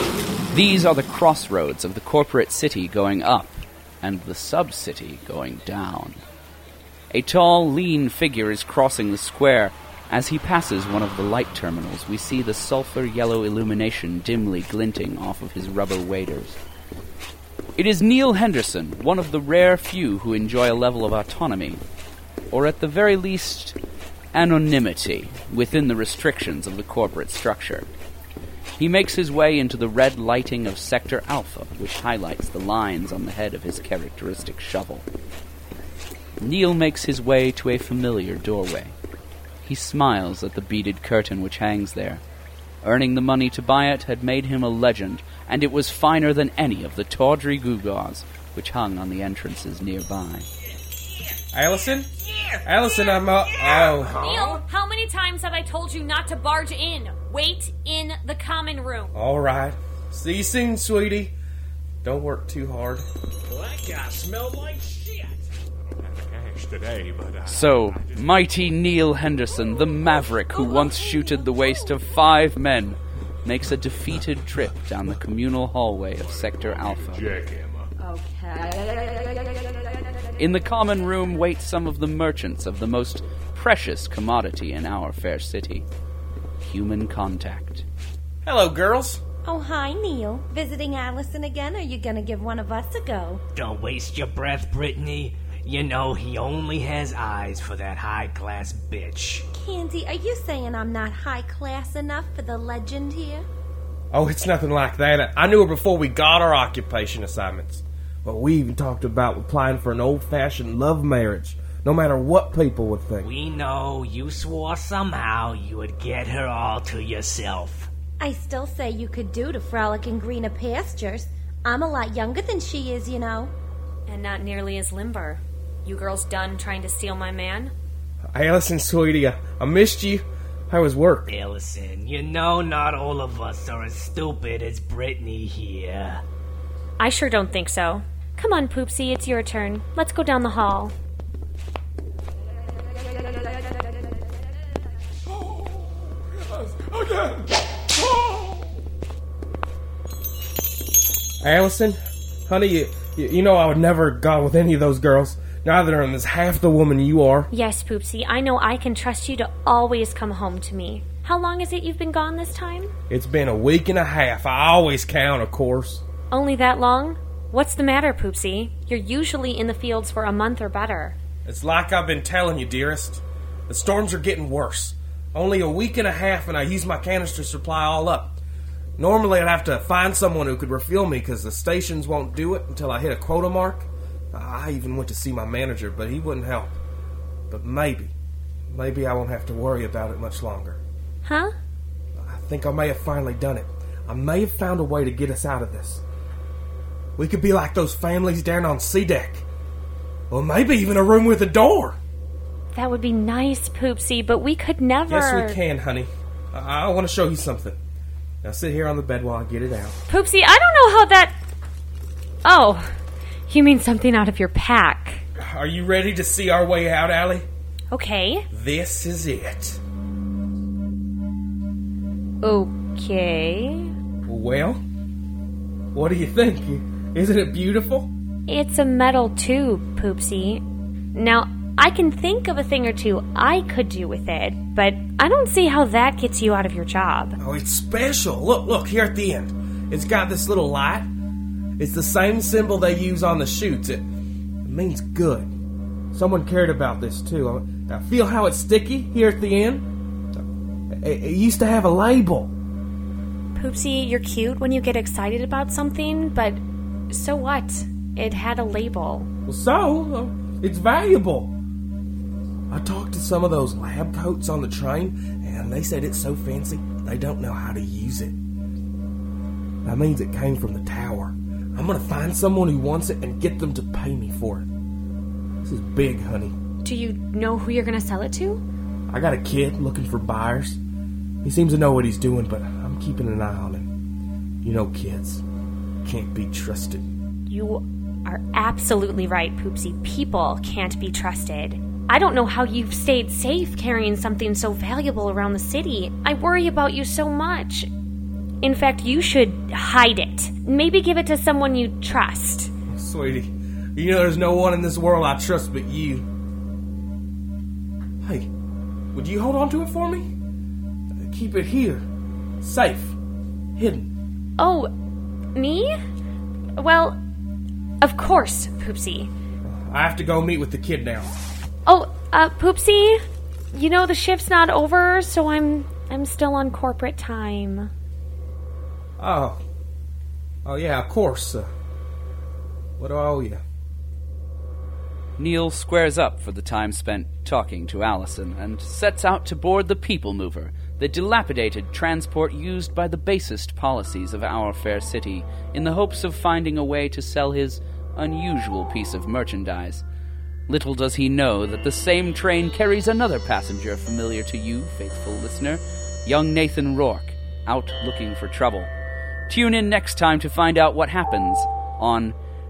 These are the crossroads of the corporate city going up and the sub city going down. A tall, lean figure is crossing the square. As he passes one of the light terminals, we see the sulfur yellow illumination dimly glinting off of his rubber waders. It is Neal Henderson, one of the rare few who enjoy a level of autonomy, or at the very least, anonymity within the restrictions of the corporate structure. He makes his way into the red lighting of Sector Alpha, which highlights the lines on the head of his characteristic shovel. Neal makes his way to a familiar doorway. He smiles at the beaded curtain which hangs there. Earning the money to buy it had made him a legend, and it was finer than any of the tawdry gewgaws which hung on the entrances nearby. Allison? Yeah. Allison, I'm uh, oh. Neal, how many times have I told you not to barge in? Wait in the common room. All right. See you soon, sweetie. Don't work too hard. Well, that guy smelled like shit. Cash today, but uh, So, mighty Neal Henderson, the maverick who once chuted the waste of five men, makes a defeated trip down the communal hallway of Sector Alpha. jackhammer. In the common room wait some of the merchants of the most precious commodity in our fair city human contact. Hello, girls. Oh, hi, Neal. Visiting Allison again? Are you gonna give one of us a go? Don't waste your breath, Brittany. You know he only has eyes for that high class bitch. Candy, are you saying I'm not high class enough for the legend here? Oh, it's nothing like that. I knew her before we got our occupation assignments. But we even talked about applying for an old fashioned love marriage, no matter what people would think. We know you swore somehow you would get her all to yourself. I still say you could do to frolic in greener pastures. I'm a lot younger than she is, you know. And not nearly as limber. You girls done trying to steal my man? Allison, sweetie, I, I missed you. How was work? Allison, you know not all of us are as stupid as Brittany here. I sure don't think so. Come on, Poopsie, it's your turn. Let's go down the hall. Again! Allison, honey, you, you, you know I would never have gone with any of those girls. Neither of them is half the woman you are. Yes, Poopsie, I know I can trust you to always come home to me. How long is it you've been gone this time? It's been a week and a half. I always count, of course. Only that long? What's the matter, Poopsie? You're usually in the fields for a month or better. It's like I've been telling you, dearest. The storms are getting worse. Only a week and a half, and I used my canister supply all up. Normally, I'd have to find someone who could refill me because the stations won't do it until I hit a quota mark. I even went to see my manager, but he wouldn't help. But maybe, maybe I won't have to worry about it much longer. Huh? I think I may have finally done it. I may have found a way to get us out of this. We could be like those families down on C deck. Or maybe even a room with a door. That would be nice, Poopsie, but we could never. Yes, we can, honey. I, I want to show you something. Now sit here on the bed while I get it out. Poopsie, I don't know how that. Oh, you mean something out of your pack. Are you ready to see our way out, Allie? Okay. This is it. Okay. Well, what do you think? Isn't it beautiful? It's a metal tube, Poopsie. Now, I can think of a thing or two I could do with it, but I don't see how that gets you out of your job. Oh, it's special. Look, look, here at the end. It's got this little light. It's the same symbol they use on the chutes. It, it means good. Someone cared about this too. I feel how it's sticky here at the end. It, it used to have a label. Poopsie, you're cute when you get excited about something, but so what? It had a label. Well, so uh, it's valuable. I talked to some of those lab coats on the train, and they said it's so fancy they don't know how to use it. That means it came from the tower. I'm gonna find someone who wants it and get them to pay me for it. This is big, honey. Do you know who you're gonna sell it to? I got a kid looking for buyers. He seems to know what he's doing, but I'm keeping an eye on him. You know, kids can't be trusted. You are absolutely right, Poopsie. People can't be trusted. I don't know how you've stayed safe carrying something so valuable around the city. I worry about you so much. In fact, you should hide it. Maybe give it to someone you trust. Sweetie, you know there's no one in this world I trust but you. Hey, would you hold on to it for me? Keep it here, safe, hidden. Oh, me? Well, of course, Poopsie. I have to go meet with the kid now. Oh, uh, Poopsie, you know the shift's not over, so I'm I'm still on corporate time. Oh. Oh, yeah, of course. Uh, what do I owe you? Neal squares up for the time spent talking to Allison and sets out to board the People Mover, the dilapidated transport used by the basest policies of our fair city, in the hopes of finding a way to sell his unusual piece of merchandise. Little does he know that the same train carries another passenger familiar to you, faithful listener, young Nathan Rourke, out looking for trouble. Tune in next time to find out what happens on